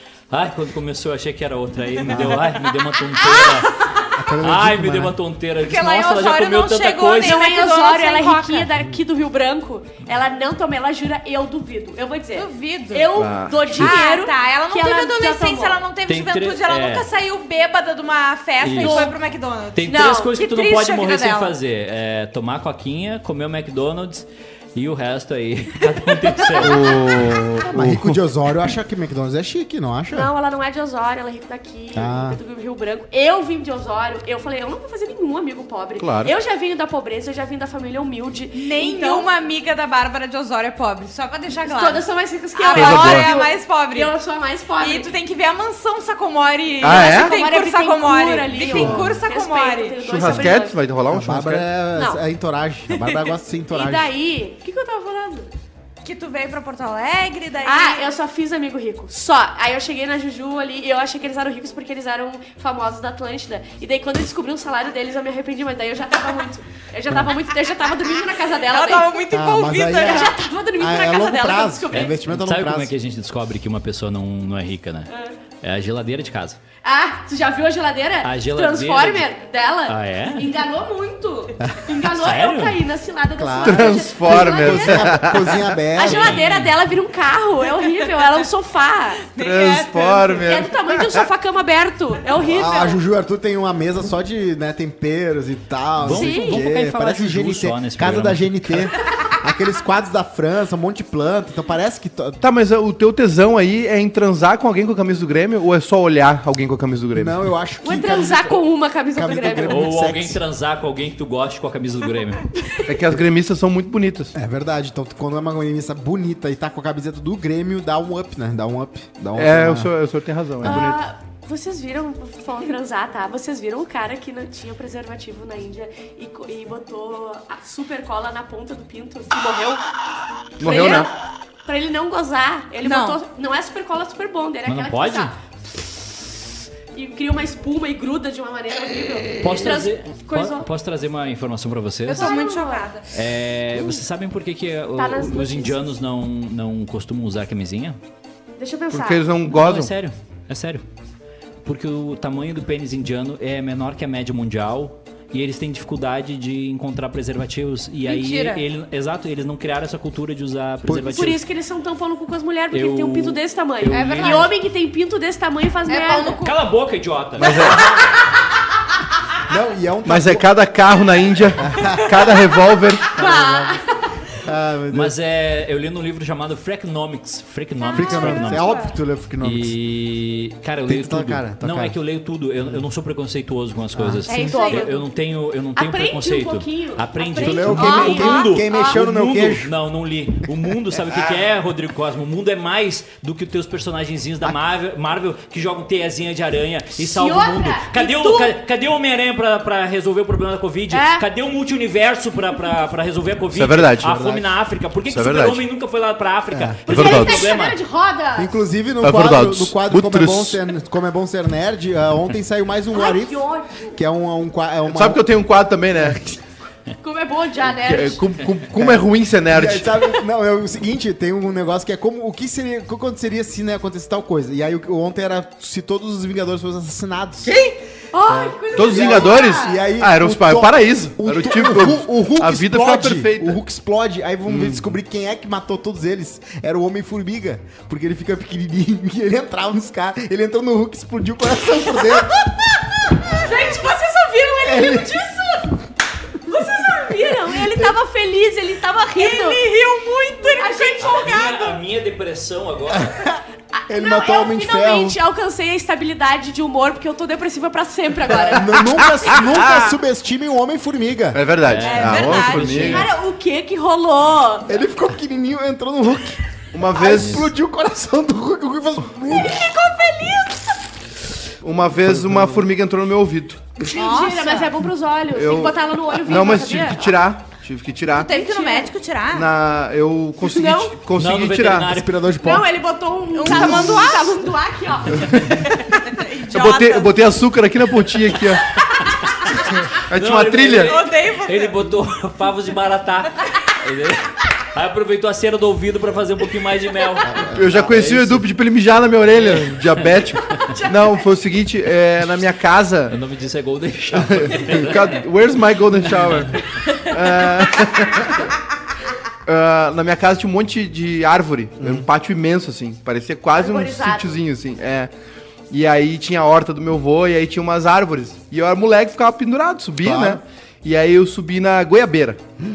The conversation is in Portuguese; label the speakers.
Speaker 1: Ai, quando começou eu achei que era outra. Aí me deu, ai, me deu uma tonteira.
Speaker 2: é
Speaker 1: Ai, me deu uma tonteira. Eu
Speaker 2: Porque
Speaker 1: disse,
Speaker 2: lá em
Speaker 1: nossa, ela já
Speaker 2: né? Osório
Speaker 1: comeu
Speaker 2: não
Speaker 1: tanta
Speaker 2: chegou
Speaker 1: coisa.
Speaker 3: Não é em
Speaker 2: McDonald's
Speaker 3: Osório,
Speaker 2: sem
Speaker 3: ela é
Speaker 2: coca.
Speaker 3: riquinha daqui do Rio Branco. Ela não toma, ela jura, eu duvido. Eu vou dizer.
Speaker 2: Duvido.
Speaker 3: Eu
Speaker 4: Ah.
Speaker 3: dou dinheiro.
Speaker 2: Ah, tá. Ela não
Speaker 3: que
Speaker 2: teve
Speaker 3: já tomou.
Speaker 2: adolescência, ela não teve
Speaker 1: Tem
Speaker 2: juventude,
Speaker 1: tre-
Speaker 2: ela
Speaker 1: é.
Speaker 2: nunca saiu bêbada de uma festa
Speaker 1: Isso.
Speaker 2: e foi pro McDonald's.
Speaker 1: Tem
Speaker 2: Não,
Speaker 1: três coisas que, tu não
Speaker 2: triste
Speaker 1: pode
Speaker 2: a vida
Speaker 1: morrer sem
Speaker 2: dela.
Speaker 1: fazer. É tomar coquinha, comer o McDonald's e o resto aí. Cada um tem o seu.
Speaker 5: Mas rico de Osório acha que McDonald's é chique, não acha?
Speaker 3: Não, ela não é de Osório, ela é rica daqui,
Speaker 5: Ah.
Speaker 3: rica do Rio Branco. Eu vim de Osório, eu falei, eu não vou fazer nenhum amigo pobre.
Speaker 4: Claro.
Speaker 3: Eu já venho da pobreza, eu já vim da família humilde.
Speaker 2: Nenhuma amiga da Bárbara de Osório é pobre, só pra deixar
Speaker 3: Então,
Speaker 2: claro.
Speaker 3: todas são mais ricas que
Speaker 2: A
Speaker 3: eu.
Speaker 2: Bárbara
Speaker 3: óbvio.
Speaker 2: é a mais pobre.
Speaker 3: Eu sou a mais pobre.
Speaker 2: E tu tem que ver a mansão Sacomori.
Speaker 4: Ah, é?
Speaker 3: Sacomori
Speaker 2: Bittencourt
Speaker 3: é Bittencourt
Speaker 2: Sacomori.
Speaker 3: ali,
Speaker 2: Bittencourt
Speaker 3: ó.
Speaker 2: Sacomori.
Speaker 3: Respeito, tenho dois
Speaker 4: Churrasquete?
Speaker 3: sobrenomes.
Speaker 4: Vai rolar um
Speaker 5: A Bárbara
Speaker 4: churrasquete?
Speaker 5: é,
Speaker 3: Não.
Speaker 5: é entoragem. A Bárbara gosta de ser entoragem.
Speaker 3: E daí, o que, que eu tava falando?
Speaker 2: Que tu veio pra Porto Alegre, daí...
Speaker 3: Ah, eu só fiz amigo rico. Só. Aí eu cheguei na Juju ali e eu achei que eles eram ricos porque eles eram famosos da Atlântida. E daí quando eu descobri o salário deles, eu me arrependi, mas daí eu já tava muito. Eu já tava muito. Eu já tava dormindo na casa dela.
Speaker 2: Ela
Speaker 3: daí.
Speaker 2: tava muito
Speaker 5: Ah, mas
Speaker 2: envolvida.
Speaker 5: aí é-
Speaker 3: Eu
Speaker 2: né?
Speaker 3: já tava dormindo
Speaker 5: Ah,
Speaker 3: na
Speaker 5: é
Speaker 3: casa
Speaker 5: longo
Speaker 3: dela quando eu
Speaker 5: prazo.
Speaker 3: descobri.
Speaker 5: É investimento a longo
Speaker 1: Sabe
Speaker 5: prazo.
Speaker 1: como é que a gente descobre que uma pessoa não, não é rica, né? É a geladeira de casa.
Speaker 3: Ah, tu já viu a geladeira?
Speaker 1: A geladeira
Speaker 3: Transformer dela?
Speaker 1: Ah, é?
Speaker 3: Enganou muito. Enganou
Speaker 1: Sério?
Speaker 3: eu caí na cilada
Speaker 5: Claro.
Speaker 3: da cilada.
Speaker 4: Transformers.
Speaker 3: né?
Speaker 5: Cozinha, é cozinha aberta.
Speaker 3: A geladeira dela vira um carro, é horrível. Ela é um sofá. É do
Speaker 4: Transformer.
Speaker 3: tamanho de um sofá cama aberto. É horrível.
Speaker 5: Ah, A Juju e o Arthur tem uma mesa só de né, temperos e tal.
Speaker 1: Vamos-
Speaker 5: não sei o
Speaker 1: vamos
Speaker 5: quê.
Speaker 1: focar em falar
Speaker 5: Parece
Speaker 1: de Juju
Speaker 5: GNT.
Speaker 1: só nesse
Speaker 5: Casa
Speaker 1: programa.
Speaker 5: da GNT. Aqueles quadros da França, um monte de planta. Então parece que. to-
Speaker 4: Tá, mas é, o teu tesão aí é em transar com alguém com a camisa do Grêmio ou é só olhar alguém com a camisa do Grêmio?
Speaker 5: Não, eu acho que.
Speaker 3: Vou transar com uma camisa do
Speaker 5: camisa do
Speaker 3: Grêmio.
Speaker 5: Grêmio.
Speaker 1: Ou
Speaker 5: muito
Speaker 1: alguém
Speaker 5: sexy.
Speaker 1: transar com alguém que tu goste com a camisa do Grêmio.
Speaker 4: É que as gremistas são muito bonitas.
Speaker 5: É verdade, então quando é uma gremista bonita e tá com a camiseta do Grêmio, dá um up, né? Dá um up. Dá um up
Speaker 4: É,
Speaker 5: na-
Speaker 4: o senhor, o senhor tem razão, é bonito.
Speaker 3: Ah, vocês viram, falando transar, tá? Vocês viram o cara que não tinha preservativo na Índia e, co- e botou a super cola na ponta do pinto e morreu?
Speaker 4: Morreu,
Speaker 3: pra ele,
Speaker 4: né?
Speaker 3: Pra ele não gozar, ele
Speaker 2: Não.
Speaker 3: botou. Não é super cola, é super bonder, é
Speaker 1: Mas não
Speaker 3: aquela
Speaker 1: pode?
Speaker 3: que faz a- E cria uma espuma e gruda de uma maneira horrível.
Speaker 1: Posso
Speaker 3: Trans-
Speaker 1: trazer,
Speaker 3: Coisou.
Speaker 1: po- posso trazer uma informação pra vocês?
Speaker 2: Eu tô muito chocada.
Speaker 1: É, vocês sabem por que, que o-
Speaker 3: Tá nas
Speaker 1: os
Speaker 3: notícias.
Speaker 1: indianos não, não costumam usar camisinha?
Speaker 3: Deixa eu pensar.
Speaker 4: Porque eles não
Speaker 1: Não, é
Speaker 4: gozam.
Speaker 1: sério, é sério. Porque o tamanho do pênis indiano é menor que a média mundial e eles têm dificuldade de encontrar preservativos. E
Speaker 2: Mentira.
Speaker 1: aí, ele- exato, eles não criaram essa cultura de usar preservativos.
Speaker 3: Por isso que eles são tão pau no cu com as mulheres, porque
Speaker 1: Eu-
Speaker 3: tem um pinto desse tamanho.
Speaker 1: eu- É
Speaker 2: verdade.
Speaker 3: E homem que tem pinto desse tamanho faz
Speaker 2: É
Speaker 3: merda.
Speaker 2: pau no cu.
Speaker 1: Cala a boca, idiota!
Speaker 5: é, Não, e é um
Speaker 4: Mas é cada carro na Índia, cada revólver.
Speaker 5: Tá Ah, meu Deus.
Speaker 1: Mas é, eu li num livro chamado Freakonomics. Freakonomics.
Speaker 5: Freakonomics. É óbvio que tu lê Freakonomics.
Speaker 1: E. Cara, eu
Speaker 5: Tem
Speaker 1: leio
Speaker 5: que tua
Speaker 1: tudo.
Speaker 5: cara, Ah. tua
Speaker 1: não,
Speaker 5: cara.
Speaker 1: é que eu leio tudo. Eu, eu não sou preconceituoso com as coisas.
Speaker 3: É sim, isso aí.
Speaker 1: Eu, eu não tenho, eu não tenho
Speaker 3: Aprende um
Speaker 1: preconceito.
Speaker 3: pouquinho. Aprende.
Speaker 1: Aprendi.
Speaker 3: Ah, tá.
Speaker 5: Tu leu
Speaker 1: O
Speaker 5: quem,
Speaker 3: Ó,
Speaker 5: quem-
Speaker 3: ó,
Speaker 5: quem mexeu no meu
Speaker 1: mundo-
Speaker 5: queijo? Ah.
Speaker 1: Não, não li. O mundo, sabe o que, que é, Rodrigo Cosmo? O mundo é mais do que os teus personagenzinhos
Speaker 5: Ah.
Speaker 1: da Marvel, Marvel que jogam teiazinha de aranha e salvam
Speaker 3: outra,
Speaker 1: o mundo. Cadê
Speaker 3: e
Speaker 1: o,
Speaker 3: tu?
Speaker 1: ca- cadê o Homem-Aranha pra, pra resolver o problema da Covid?
Speaker 3: É.
Speaker 1: Cadê o multiverso pra, pra, pra resolver a Covid?
Speaker 4: Isso é verdade, é
Speaker 1: A
Speaker 4: verdade.
Speaker 1: fome na África. Por que,
Speaker 4: Isso
Speaker 1: que o
Speaker 4: é verdade. É
Speaker 1: super-homem nunca foi lá pra
Speaker 5: É.
Speaker 1: África?
Speaker 3: Porque
Speaker 4: verdade.
Speaker 3: ele tá em cadeira de roda.
Speaker 5: Inclusive, no
Speaker 4: É
Speaker 5: quadro,
Speaker 4: verdade.
Speaker 5: no quadro Como é,
Speaker 4: Butres.
Speaker 5: bom ser, Como é Bom Ser Nerd, ah, ontem saiu mais um
Speaker 3: Ai,
Speaker 5: What If,
Speaker 3: que ódio.
Speaker 5: que é um... um, qua- é uma,
Speaker 4: Sabe que eu tenho um quadro também, né?
Speaker 3: Como é bom odiar, né?
Speaker 4: É, com- com- como é ruim ser
Speaker 5: É,
Speaker 4: nerd.
Speaker 5: sabe- não, é o seguinte, tem um negócio que é como o que seria, o que aconteceria se né, acontecesse tal coisa. E aí o- ontem era se todos os Vingadores fossem assassinados. Quem?
Speaker 3: Ai, que coisa
Speaker 4: Todos os
Speaker 3: linda.
Speaker 4: Vingadores?
Speaker 5: é? E aí,
Speaker 4: ah, era o,
Speaker 5: o
Speaker 4: spa-
Speaker 5: Thor-
Speaker 4: paraíso.
Speaker 5: O,
Speaker 4: era o
Speaker 5: Tu-
Speaker 4: tipo.
Speaker 5: o Hu- o Hulk
Speaker 4: a vida
Speaker 5: explode,
Speaker 4: ficava perfeita. Hum.
Speaker 5: O Hulk explode, aí vamos descobrir quem é que matou todos eles. Era o Homem-Formiga, porque ele fica pequenininho e ele entrava nos caras. Ele entrou no Hulk, explodiu o coração por dentro.
Speaker 3: Gente, vocês ouviram ele rindo disso? Vocês ouviram? Ele tava feliz, ele tava rindo. Ele riu muito, ele a gente
Speaker 1: Minha- a minha depressão agora.
Speaker 5: Ele matou o
Speaker 3: eu
Speaker 5: Homem de Ferro.
Speaker 3: finalmente alcancei a estabilidade de humor, porque eu tô depressiva pra sempre agora.
Speaker 5: N- nunca, nunca subestimem o Homem-Formiga.
Speaker 4: É verdade.
Speaker 2: É
Speaker 4: Ah,
Speaker 2: verdade,
Speaker 4: Homem-Formiga.
Speaker 3: Cara, o que que rolou?
Speaker 5: Ele ficou pequenininho, entrou no Hulk.
Speaker 4: Uma
Speaker 5: Aí
Speaker 4: vez,
Speaker 5: explodiu o coração do Hulk. O Hulk faz...
Speaker 4: uma vez uma formiga entrou no meu ouvido.
Speaker 3: Mentira, mas é bom pros olhos.
Speaker 4: Eu-
Speaker 3: Tem que botar ela no olho vivo,
Speaker 4: Não, mas
Speaker 3: sabia?
Speaker 4: tive que tirar. Tive que tirar.
Speaker 2: Teve que ir no médico tirar?
Speaker 4: Na, eu consegui,
Speaker 3: Não.
Speaker 1: Não,
Speaker 4: consegui
Speaker 1: no
Speaker 4: tirar.
Speaker 1: veterinário.
Speaker 5: Aspirador de pó.
Speaker 3: Não, ele botou um, um
Speaker 2: tamanduá.
Speaker 3: Um tamanduá aqui, ó.
Speaker 4: Eu botei, eu botei açúcar aqui na pontinha, aqui, ó. Aí tinha
Speaker 1: Não, é
Speaker 4: uma
Speaker 1: ele-
Speaker 4: trilha.
Speaker 1: ele-
Speaker 2: Odeio você.
Speaker 1: Ele botou favos de baratá. Entendeu? Aí aproveitou a cera do ouvido pra fazer um pouquinho mais de mel.
Speaker 4: Eu já conheci
Speaker 1: É
Speaker 4: o Edu, pedi pra ele mijar na minha orelha, diabético. Não, foi o seguinte, é, na minha casa...
Speaker 1: O nome disso é Golden Shower.
Speaker 4: God- Where's my golden shower? Ah, ah, na minha casa tinha um monte de árvore, era um pátio imenso, assim, parecia quase um
Speaker 3: Arborizado.
Speaker 4: sítiozinho, assim, é. E aí tinha a horta do meu avô, e aí tinha umas árvores. E eu era moleque, ficava pendurado, subia,
Speaker 5: Claro.
Speaker 4: né? E aí eu subi na goiabeira.